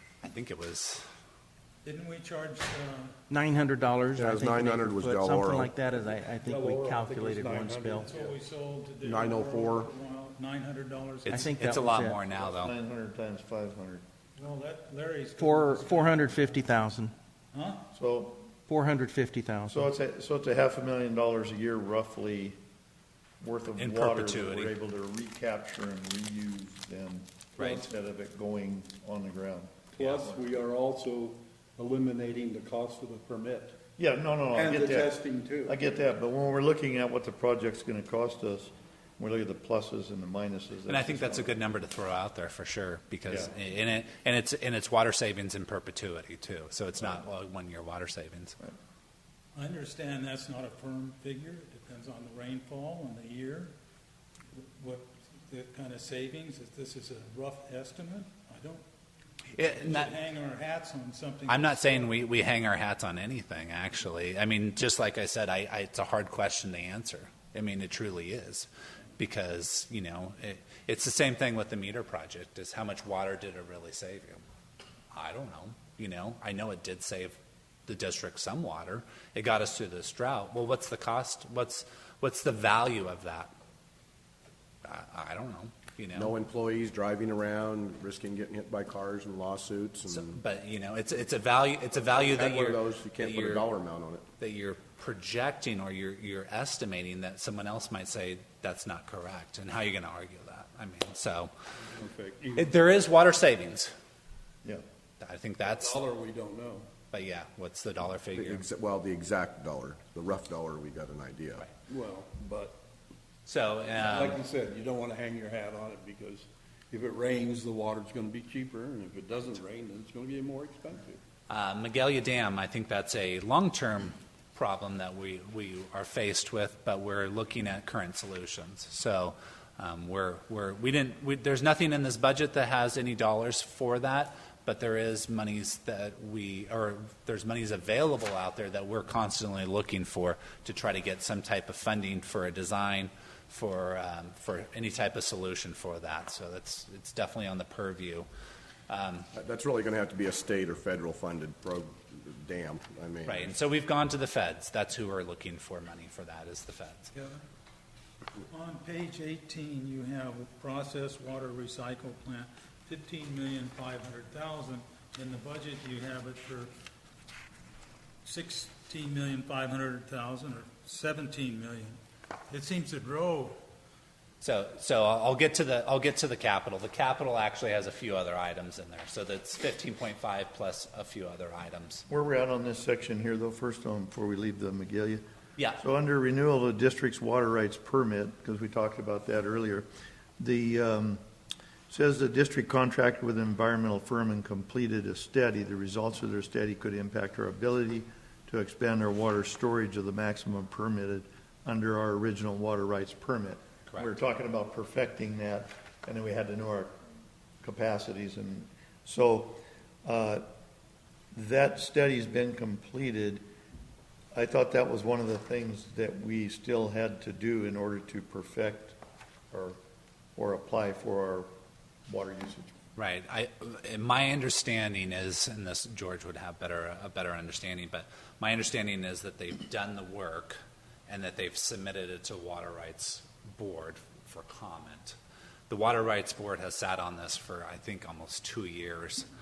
I think it was, Didn't we charge, uh, Nine hundred dollars, Yeah, it I was think. an acre $900 was foot, Something Del Oro. like that, as I, I think we calculated once, Bill. that's what we sold to the. 904. Nine hundred dollars. it's, think it's that a was lot it. more now, though. Nine hundred times five hundred. Well, that, Larry's. Four, four hundred fifty thousand, Huh? So, four hundred fifty thousand. so it's a, so it's a half a million dollars a year roughly worth of In water that perpetuity. we're able to recapture and reuse then. Right. Instead of it going on the ground. Plus, we are also eliminating the cost of the permit Yeah, no, no, no, Oh, I and the get that. testing too. I get that, but when we're looking at what the project's gonna cost us, we look at the pluses and the minuses. And I think just that's a one. good number to throw out there for sure, because Yeah. in it, and it's, and it's water savings in perpetuity too. So it's not well, one-year water savings. I understand that's not a firm figure, it depends on the rainfall and the year, what, the kind of savings, if this is a rough estimate, I don't, It- we and should that- hang our hats on something. I'm not saying we, we hang our hats on anything, actually. I mean, just like I said, I, I, it's a hard question to answer. I mean, it truly is. Because, you know, it, it's the same thing with the meter project is how much water did it really save you? I don't know. You know, I know it did save the district some water. It got us through this drought. Well, what's the cost? What's, what's the value of that? I, I don't know, you know? No employees driving around, risking getting hit by cars and lawsuits So- and. But, you know, it's, it's a value, it's a value that Had one you're. of those, you can't that put a you're- dollar amount on it. that you're projecting or you're, you're estimating that someone else might say that's not correct and how you're going to argue that. I mean, so Okay. it, there is water savings. Yeah. I think that's, Dollar, we don't know. but yeah, what's the dollar The figure? exa- Well, the exact dollar, the rough dollar, we got an idea. Well, but So, like um, you said, you don't want to hang your hat on it because if it rains, the water's going to be cheaper, and if it doesn't rain, then it's going to be more expensive. uh, Magalia Dam, I think that's a long-term problem that we, we are faced with, but we're looking at current solutions. So, um, we're, we're, we didn't, we, there's nothing in this budget that has any dollars for that, but there is monies that we, or there's monies available out there that we're constantly looking for to try to get some type of funding for a design, for, um, for any type of solution for that. So that's, it's definitely on the purview. Um, That- That's really gonna have to be a state or federal funded pro, dam, I mean. Right, and so we've gone to the feds. That's who we're looking for money for that, is the feds. together. On page eighteen, you have process water recycle plant, fifteen million five hundred thousand. In the budget, you have it for sixteen million five hundred thousand or seventeen million. It seems to grow. So, so I'll I'll get to the, I'll get to the capital. The capital actually has a few other items in there, so that's fifteen point five plus a few other items. Where we're at on this section here though, first on, before we leave the Magalia, Yeah, So under renewal of district's water rights permit, because we talked about that earlier, the, um, says the district contracted with an environmental firm and completed a study. The results of their study could impact our ability to expand our water storage of the maximum permitted under our original water rights permit. We were Correct. talking about perfecting that, and then we had to know our capacities and, so, uh, that study's been completed. I thought that was one of the things that we still had to do in order to perfect or, or apply for our water usage. right. I, and my understanding is, and this, George would have better, a better understanding, but my understanding is that they've done the work and that they've submitted it to Water Rights Board for comment. The Water Rights Board has sat on this for, I think, almost two years